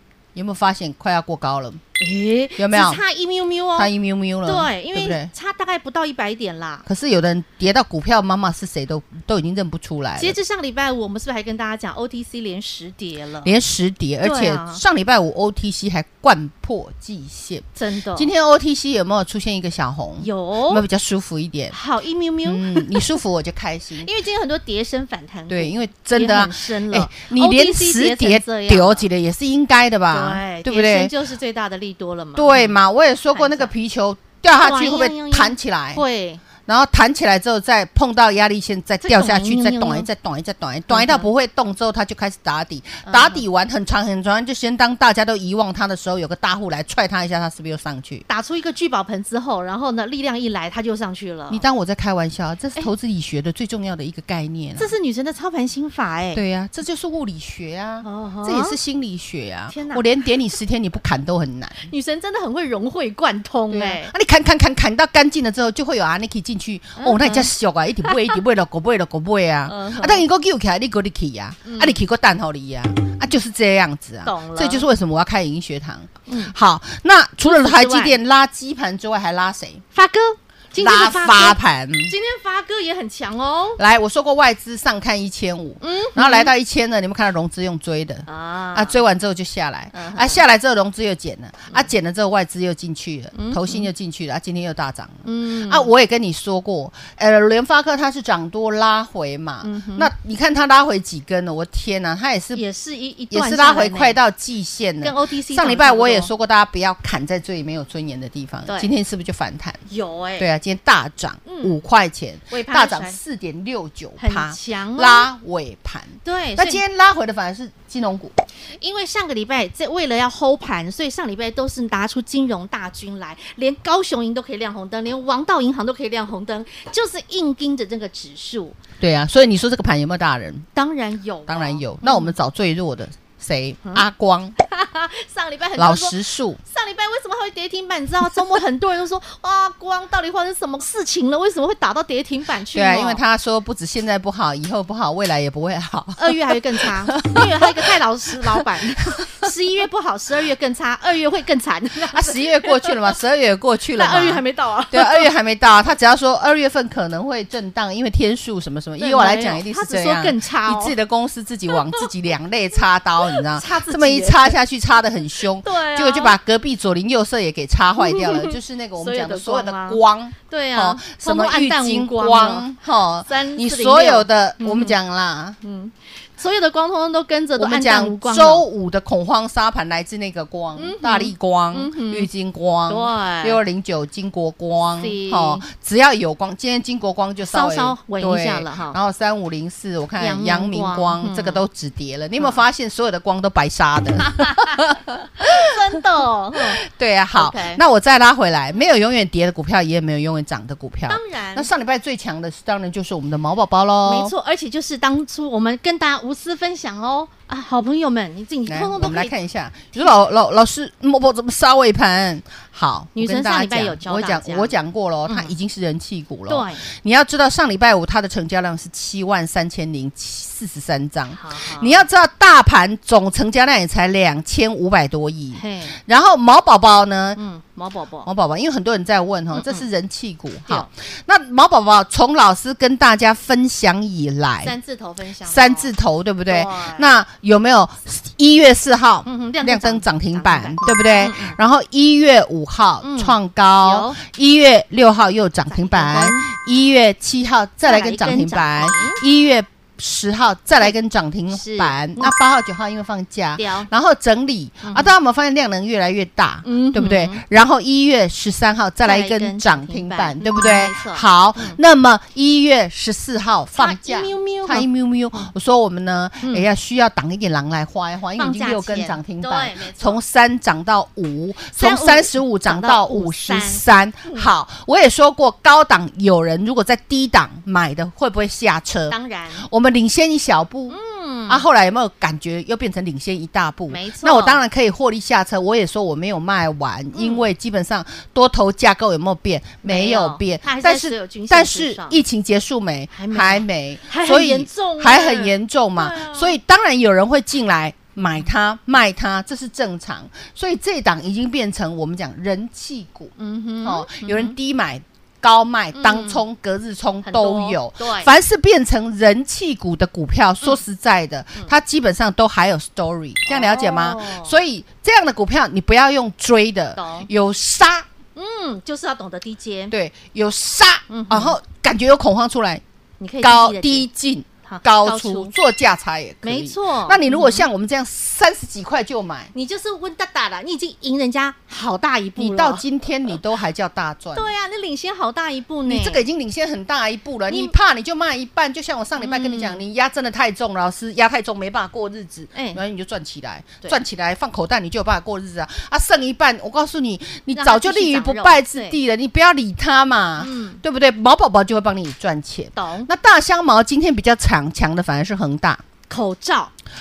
有没有发现快要过高了？诶，有没有只差一喵喵哦？它一喵喵了，对，因不对为？差大概不到一百点啦。可是有的人跌到股票妈妈是谁都都已经认不出来截了。至上礼拜五，我们是不是还跟大家讲 OTC 连十跌了？连十跌，而对且啊上礼拜五 OTC 还灌破季线，真的，今天 OTC 有没有出现一个小红？，有没有哦有比较舒服一点？好一喵喵，因嗯，你舒服我就 开心。为今天很多跌升反弹股，对，因为真的跌啊很，深哎、了，你连 OTC 跌十跌成这样丢几的也是应该的吧？对对不跌升对？就是最大的利多了嘛，对嘛，我也说过那个皮球掉下去会不嗯哇呦呦会呦弹起来？会然后弹起来之后再碰到压力线再掉下去，再再咚短一一咚再短一再短一，短一到不会动之后，它就开始打底，嗯打底完很长很长，就先当大家都遗忘它的时候，有个大户来踹它一下，它是不是又上去？打出一个聚宝盆之后，然后呢，力量一来，它就上去了。你当我在开玩笑，啊这是哦哎投资理学的最重要的一个概念、啊。这是女神的操盘心法哎，对呀、啊这就是物理学啊，哦吼这也是心理学啊。天哪我连点你十天你不 砍都很难。女神真的很会融会贯通对啊哎，啊，你砍砍砍砍到干净了之后，就会有 Aniki 进进去，哦，那你才俗啊，一直 买，一直买了，狗买了，狗买啊，嗯哼嗯啊，但你给救起来，你给你去啊，啊，你去个蛋好你啊，啊，就是这样子啊，懂了这就是为什么我要开影音学堂。嗯好，那除了除此台之积外电拉基盘之外，还拉谁？发哥，今天拉的发发哥，盘。今天发哥也很强哦。来，我说过外资上看一千五，嗯然后来到一千呢，你们看到融资用追的。啊啊，追完之后就下来，嗯哼啊，下来之后融资又减了，啊，减了之后外资又进去了，投信又进去了，啊，今天又大涨了。嗯啊，我也跟你说过，呃，联发科它是涨多拉回嘛，那你看它拉回几根了？我天哪、它也嗯是啊也是一一啊也段是下拉来回呢快到季线跟了。 OTC 上礼涨拜差不我也多说过，大家不要砍在最没有尊严的地方对。今天是不是就反弹？有哎，对啊，今天大涨嗯五块钱尾，盘大甩涨四点六九很趴，强哦拉尾盘。对，所那以今天拉回的反而是金融股，因为上个礼拜在为了要 hold 盘，所以上礼拜都是拿出金融大军来，连高雄银都可以亮红灯，连王道银行都可以亮红灯，就是硬盯着这个指数。对啊，所以你说这个盘有没有大人？当然有、哦当然。有。那我们找最弱的谁？阿 光、上礼拜很多老嗯人说。实树。上礼拜为什么它会跌停板？你知道周末很多人都说哇，光到底发生什么事情了？为什么会打到跌停板去哦对呢？啊，因为他说不止现在不好，以后不好，未来也不会 好。二月还会更 差，因为他一个太老实老板，十一月不好，十二月更差，二月会更惨。啊，十一月过去了嘛，十二月也过去了但嘛，二月还。没到啊。对啊，二月还没到啊，他只要说二月份可能会震荡，因为天数什么什么，对以我来没讲有一定他是只这说样。更差哦你自己的公司自己往 自己两肋插刀，你知道？ 插自己这么一耶插下去，插的很凶，对啊结果就把隔壁左邻右舍也给插坏掉 了，就是那个我们讲的所所有有的的光啊光。对哦啊，，什么通通郁暗淡金无光啊哦了光，哈3406你所有的我嗯们讲啦，所有的光通通都跟着我都们暗淡无讲光了。啊哦嗯周五的恐慌沙盘来自那个光，大力光、郁金光，对六二零九金国光是，哦，只要有光，今天金国光就稍微稍稍稳一对下了哈然后三五零四，我看阳明阳明光光嗯这个都止跌了，你有没有发现所有的光都白杀的？真的哦， 哼对啊，好 OK，那我再拉回来，没有永远跌的股票，也没有永远涨的股票。当然那。上礼拜最强的是当然就是我们的毛宝宝喽，没错，而且就是当初我们跟大家无私分享哦啊，好朋友们，你自己来，通通我都们可来以。看一下，比如老老老师，我我怎么杀尾盘？好，女神我跟大家上礼拜讲有教我大讲家我讲过了哦，它嗯已经是人气股了。哦对，你要知道上礼拜五它的成交量是七万三千零四十三张，好好，你要知道大盘总成交量也才两千五百多亿，嘿，然后毛宝宝呢？嗯，毛宝宝，毛宝宝，因为很多人在问哈嗯，这是人气股。对好，那毛宝宝从老师跟大家分享以来，三字头分享，三字，头，对不对？对那有没有一月四号嗯哼，亮灯涨停涨板停，对不对嗯嗯？然后一月五号嗯创高，一月六号又涨停板涨停板，一月七号再来根再来涨一停根板涨，一月十号再来根涨停板是。那八号、九号因为放假聊，然后整理啊，大家有没有发现量能越来越大，嗯哼对不对？然后一月十三号再来一再来一根根涨涨停停板，板对不对嗯没？错好，那么一月十四号放假差一，嗯咪咪差一喵喵。我说我们呢，哎呀，需要挡一点狼来花一花，因为已放经假六根前涨停板嗯对没错，从三涨到五，从三三十五涨涨到到五十三53。好，我也说过，高档有人如果在低档买的，会不会下车？当然，我们领先一小步，嗯，啊，后来有没有感觉又变成领先一大步？没错嗯那我当然可以获利下车。我也说我没有卖完，因为基本上多头架构有没有变？没没有有变它还，是但在所有均线但之是上疫情结束没？还没没还很所以严重还欸很严重嘛对。啊所以当然有人会进来。买它卖它，这是正常，所以这档已经变成我们讲人气股，嗯哼，哦，有人低买。高卖、当冲、隔日冲很多都有，嗯对嗯凡是变成人气股的股票，说实在的，它基本上都还有 story，这样了解吗？哦所以这样的股票你不要用追的懂，有杀，嗯，就是要懂得低阶，对，有杀，嗯哼然后感觉有恐慌出来，你可以高自己的低解进好。高高出出做价差也可以，没错嗯那你如果像我们这样三十几块就买，你就是温大大了，你已经赢人家好大一步了。你到今天你都还叫大赚，对啊，你领先好大一步呢。你这个已经领先很大一步了，你嗯你怕你就卖一半，就像我上礼拜跟你讲，你压真的太重了，老师压太重没办法过日子，哎然后你就赚起来，对赚起来放口袋，你就有办法过日子啊！啊，剩一半，我告诉你，你让它早就立于不败之地了，你不要理他嘛，嗯对不对？毛宝宝就会帮你赚钱。懂那大香毛今天比较强强的反而是恒大，口罩，